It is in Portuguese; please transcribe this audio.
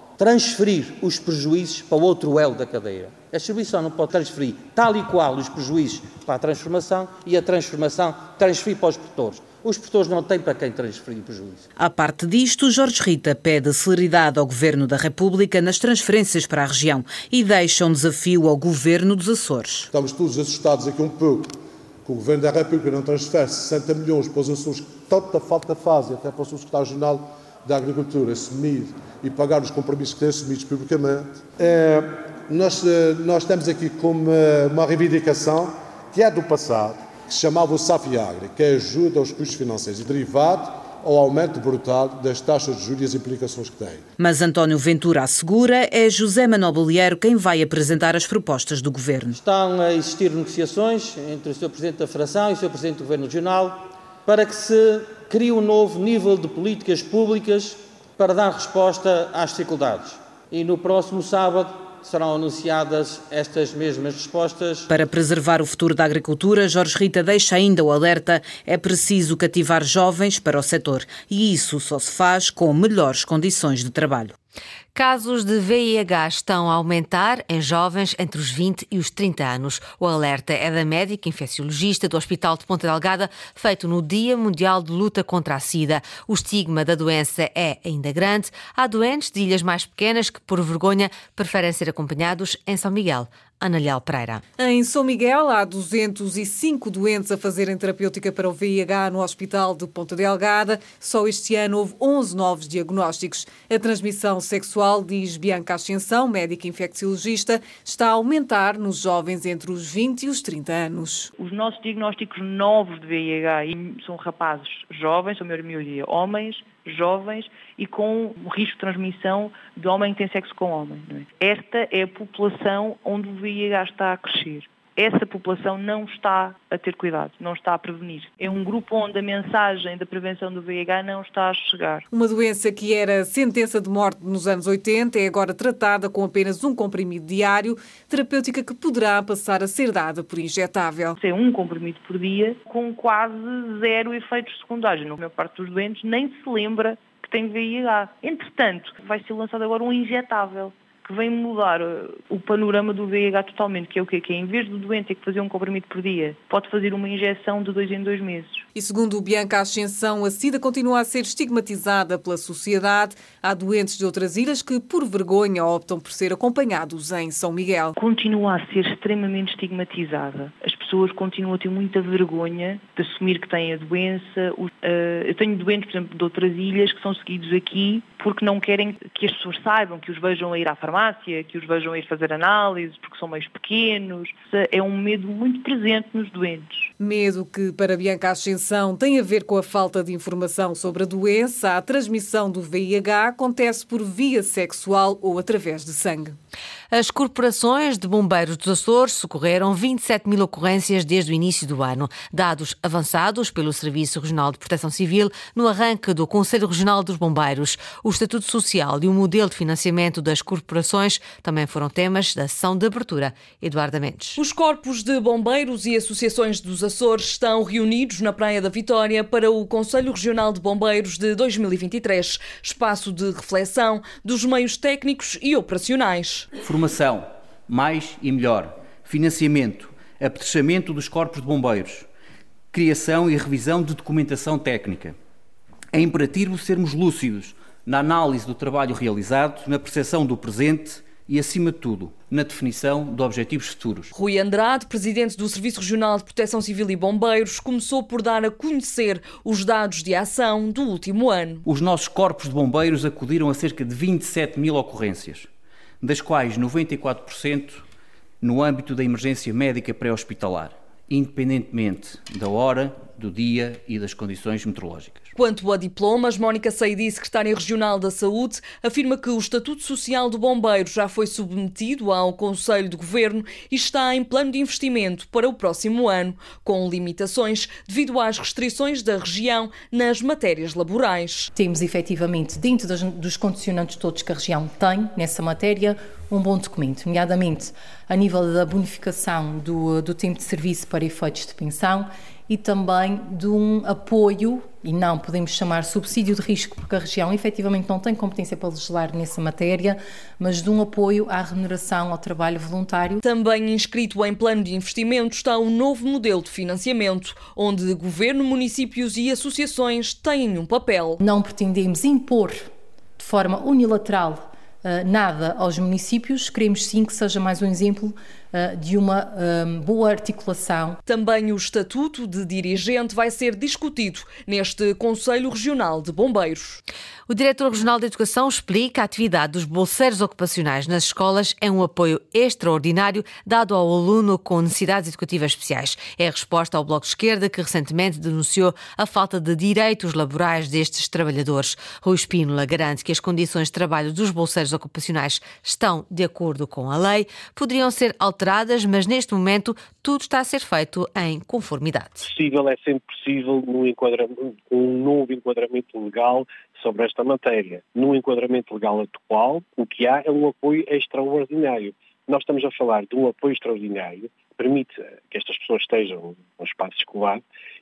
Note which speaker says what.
Speaker 1: transferir os prejuízos para o outro elo da cadeia. A distribuição não pode transferir tal e qual os prejuízos para a transformação e a transformação transferir para os produtores. Os produtores não têm para quem transferir prejuízo.
Speaker 2: À parte disto, Jorge Rita pede celeridade ao Governo da República nas transferências para a região e deixa um desafio ao Governo dos Açores.
Speaker 3: Estamos todos assustados aqui um pouco que o Governo da República não transfere 60 milhões para os Açores, que tanta falta fazem, até para o Secretário-Geral da Agricultura assumir e pagar os compromissos que têm assumidos publicamente. É, nós, eh, nós temos aqui como uma reivindicação que é do passado, que se chamava o SAFIAGRE, que é ajuda aos custos financeiros e derivado, ao aumento brutal das taxas de juros e as implicações que tem.
Speaker 2: Mas António Ventura assegura é José Manuel Bolheiro quem vai apresentar as propostas do Governo.
Speaker 1: Estão a existir negociações entre o Sr. Presidente da Federação e o Sr. Presidente do Governo Regional para que se crie um novo nível de políticas públicas para dar resposta às dificuldades. E no próximo sábado serão anunciadas estas mesmas respostas.
Speaker 2: Para preservar o futuro da agricultura, Jorge Rita deixa ainda o alerta: é preciso cativar jovens para o setor e isso só se faz com melhores condições de trabalho.
Speaker 4: Casos de VIH estão a aumentar em jovens entre os 20 e os 30 anos. O alerta é da médica infecciologista do Hospital de Ponta Delgada, feito no Dia Mundial de Luta contra a SIDA. O estigma da doença é ainda grande. Há doentes de ilhas mais pequenas que, por vergonha, preferem ser acompanhados em São Miguel. Ana Leal Pereira.
Speaker 5: Em São Miguel, há 205 doentes a fazerem terapêutica para o VIH no Hospital de Ponta Delgada. Só este ano houve 11 novos diagnósticos. A transmissão sexual, diz Bianca Ascensão, médica infecciologista, está a aumentar nos jovens entre os 20 e os 30 anos.
Speaker 6: Os nossos diagnósticos novos de VIH são rapazes jovens, são a maioria homens, jovens e com o risco de transmissão de homem que tem sexo com homem. É? Esta é a população onde o VIH está a crescer essa população não está a ter cuidado, não está a prevenir. É um grupo onde a mensagem da prevenção do VIH não está a chegar.
Speaker 5: Uma doença que era sentença de morte nos anos 80 é agora tratada com apenas um comprimido diário, terapêutica que poderá passar a ser dada por injetável.
Speaker 6: É um comprimido por dia com quase zero efeitos secundários. Na maior parte dos doentes nem se lembra que tem VIH. Entretanto, vai ser lançado agora um injetável que vem mudar uh, o panorama do VIH totalmente, que é o quê? Que é, em vez do doente ter que fazer um comprimido por dia, pode fazer uma injeção de dois em dois meses.
Speaker 5: E segundo o Bianca Ascensão, a SIDA continua a ser estigmatizada pela sociedade. Há doentes de outras ilhas que, por vergonha, optam por ser acompanhados em São Miguel.
Speaker 6: Continua a ser extremamente estigmatizada. As pessoas continuam a ter muita vergonha de assumir que têm a doença. Uh, eu tenho doentes, por exemplo, de outras ilhas que são seguidos aqui porque não querem que as pessoas saibam, que os vejam a ir à farmácia, que os vejam a ir fazer análises, porque são meios pequenos. É um medo muito presente nos doentes.
Speaker 5: Medo que, para Bianca Ascensão, tem a ver com a falta de informação sobre a doença. A transmissão do VIH acontece por via sexual ou através de sangue.
Speaker 4: As corporações de bombeiros dos Açores socorreram 27 mil ocorrências desde o início do ano. Dados avançados pelo Serviço Regional de Proteção Civil no arranque do Conselho Regional dos Bombeiros. O Estatuto Social e o modelo de financiamento das corporações também foram temas da sessão de abertura. Eduardo Mendes.
Speaker 7: Os corpos de bombeiros e associações dos Açores estão reunidos na Praia da Vitória para o Conselho Regional de Bombeiros de 2023, espaço de reflexão dos meios técnicos e operacionais.
Speaker 8: Formação, mais e melhor. Financiamento, apetrechamento dos corpos de bombeiros. Criação e revisão de documentação técnica. É imperativo sermos lúcidos na análise do trabalho realizado, na percepção do presente e, acima de tudo, na definição de objetivos futuros.
Speaker 7: Rui Andrade, presidente do Serviço Regional de Proteção Civil e Bombeiros, começou por dar a conhecer os dados de ação do último ano.
Speaker 8: Os nossos corpos de bombeiros acudiram a cerca de 27 mil ocorrências das quais 94% no âmbito da emergência médica pré-hospitalar, independentemente da hora, do dia e das condições meteorológicas.
Speaker 7: Quanto a diplomas, Mónica Seidi, secretária regional da Saúde, afirma que o Estatuto Social do Bombeiro já foi submetido ao Conselho de Governo e está em plano de investimento para o próximo ano, com limitações devido às restrições da região nas matérias laborais.
Speaker 9: Temos efetivamente, dentro dos condicionantes todos que a região tem nessa matéria, um bom documento, nomeadamente a nível da bonificação do, do tempo de serviço para efeitos de pensão e também de um apoio, e não podemos chamar subsídio de risco, porque a região efetivamente não tem competência para legislar nessa matéria, mas de um apoio à remuneração ao trabalho voluntário.
Speaker 7: Também inscrito em plano de investimento está um novo modelo de financiamento, onde governo, municípios e associações têm um papel.
Speaker 9: Não pretendemos impor de forma unilateral uh, nada aos municípios, queremos sim que seja mais um exemplo de uma um, boa articulação.
Speaker 7: Também o estatuto de dirigente vai ser discutido neste Conselho Regional de Bombeiros.
Speaker 4: O diretor regional de Educação explica a atividade dos bolseiros ocupacionais nas escolas é um apoio extraordinário dado ao aluno com necessidades educativas especiais. É a resposta ao Bloco de Esquerda que recentemente denunciou a falta de direitos laborais destes trabalhadores. Rui Espínola garante que as condições de trabalho dos bolseiros ocupacionais estão de acordo com a lei, poderiam ser alteradas, mas neste momento tudo está a ser feito em conformidade.
Speaker 10: Possível é sempre possível no enquadramento, um novo enquadramento legal sobre esta matéria. No enquadramento legal atual, o que há é um apoio extraordinário. Nós estamos a falar de um apoio extraordinário que permite que estas pessoas estejam no espaço escolar